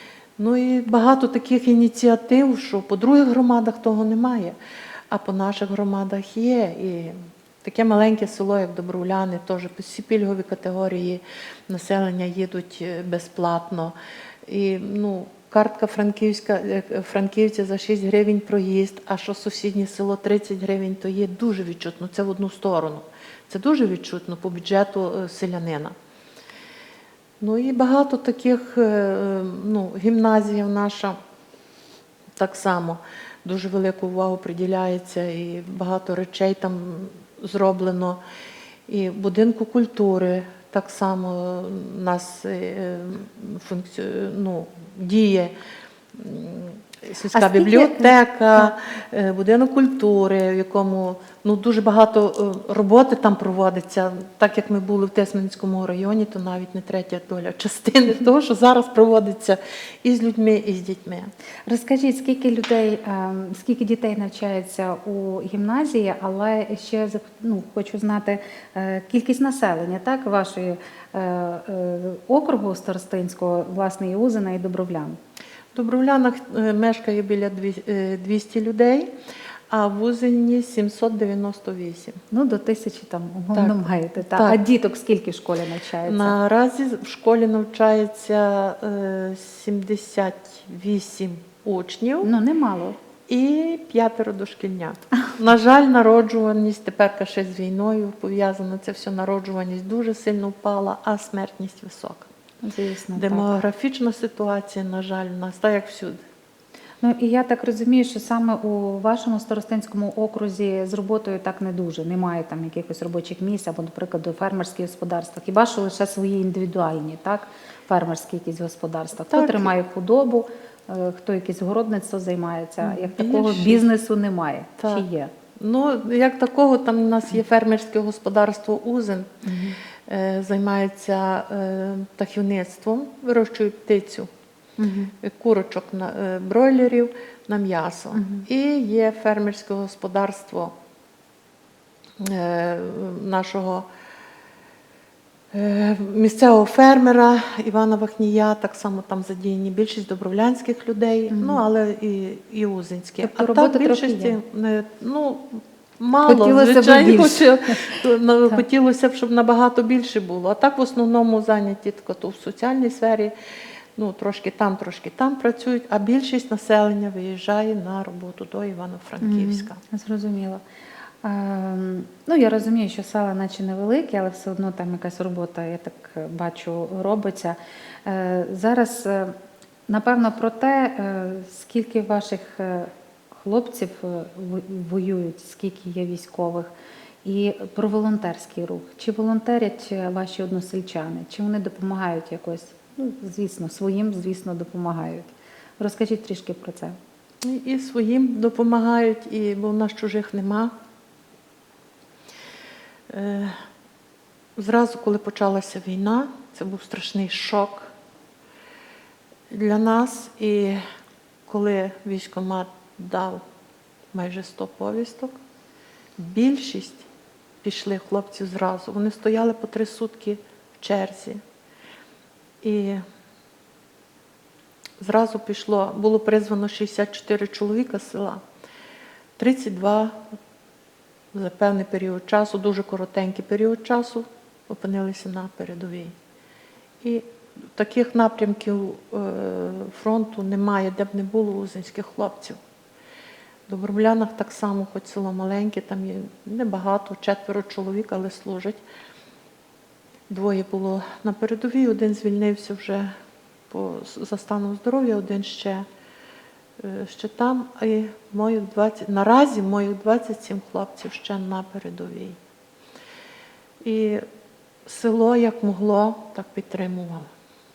Ну і багато таких ініціатив, що по других громадах того немає, а по наших громадах є. І таке маленьке село, як Добровляни, теж всі пільгові категорії населення їдуть е, безплатно. І ну, картка франківська, е, франківця за 6 гривень проїзд, а що сусіднє село 30 гривень, то є дуже відчутно. Це в одну сторону. Це дуже відчутно по бюджету е, селянина. Ну і багато таких, е, ну, гімназія наша так само дуже велику увагу приділяється, і багато речей там зроблено. І будинку культури так само у нас е, функці... ну, діє сільська бібліотека, е, будинок культури, в якому ну, дуже багато е, роботи там проводиться. Так як ми були в Тесменському районі, то навіть не третя доля частини того, що зараз проводиться і з людьми, і з дітьми. Розкажіть, скільки людей, ем, скільки дітей навчається у гімназії, але ще ну, хочу знати е, кількість населення, так, вашої е, е, округу Старостинського, власне, і Узина, і Добровлян. В Добровлянах е, мешкає біля дві- е, 200 людей, а в Узині 798. Ну, до тисячі там умовно Так. маєте. Та. Так. А діток скільки в школі навчається? Наразі в школі навчається е, 78 учнів Ну, немало. і п'ятеро дошкільнят. На жаль, народжуваність тепер ще з війною пов'язана. Це все народжуваність дуже сильно впала, а смертність висока. Звісно, так. Демографічна ситуація, на жаль, у нас так як всюди. Ну і я так розумію, що саме у вашому старостинському окрузі з роботою так не дуже. Немає там якихось робочих місць або, наприклад, фермерські господарства. Хіба що лише свої індивідуальні, так? Фермерські якісь господарства. Хто Так. тримає худобу, е, хто якесь городництво займається. Як такого бізнесу немає. Так. Чи є? Ну, як такого, там у нас є фермерське господарство Узин, е, займається е, птахівництвом, вирощують птицю, е, курочок на е, бройлерів на м'ясо. І є фермерське господарство е, нашого е, місцевого фермера Івана Вахнія, так само там задіяні більшість добровлянських людей, ну але і, і узинські. Тобто а так трохи більшості є. ну, мало, Хотілося б звичайно, більше. що, хотілося б, щоб набагато більше було. А так в основному зайняті то в соціальній сфері, ну трошки там, трошки там працюють, а більшість населення виїжджає на роботу до Івано-Франківська. Мгм, Зрозуміло. Ем, ну, я розумію, що села наче невеликі, але все одно там якась робота, я так бачу, робиться. Е, зараз, е, напевно, про те, е, скільки ваших хлопців е, воюють, скільки є військових, і про волонтерський рух. Чи волонтерять ваші односельчани, чи вони допомагають якось? Ну, звісно, своїм, звісно, допомагають. Розкажіть трішки про це. І- І своїм допомагають, і, бо в нас чужих нема. Е, Зразу, коли почалася війна, це був страшний шок для нас. І коли військомат дав майже 100 повісток, більшість пішли хлопці зразу. Вони стояли по три сутки в черзі. І зразу пішло, було призвано 64 чоловіка з села, 32 за певний період часу, дуже коротенький період часу, опинилися на передовій. І таких напрямків е, фронту немає, де б не було узинських хлопців. В Добромлянах так само, хоч село маленьке, там є небагато, четверо чоловік, але служать. Двоє було на передовій, один звільнився вже по, за станом здоров'я, один ще, е, ще там. І моїх 20, наразі моїх 27 хлопців ще на передовій. І село як могло, так підтримувало.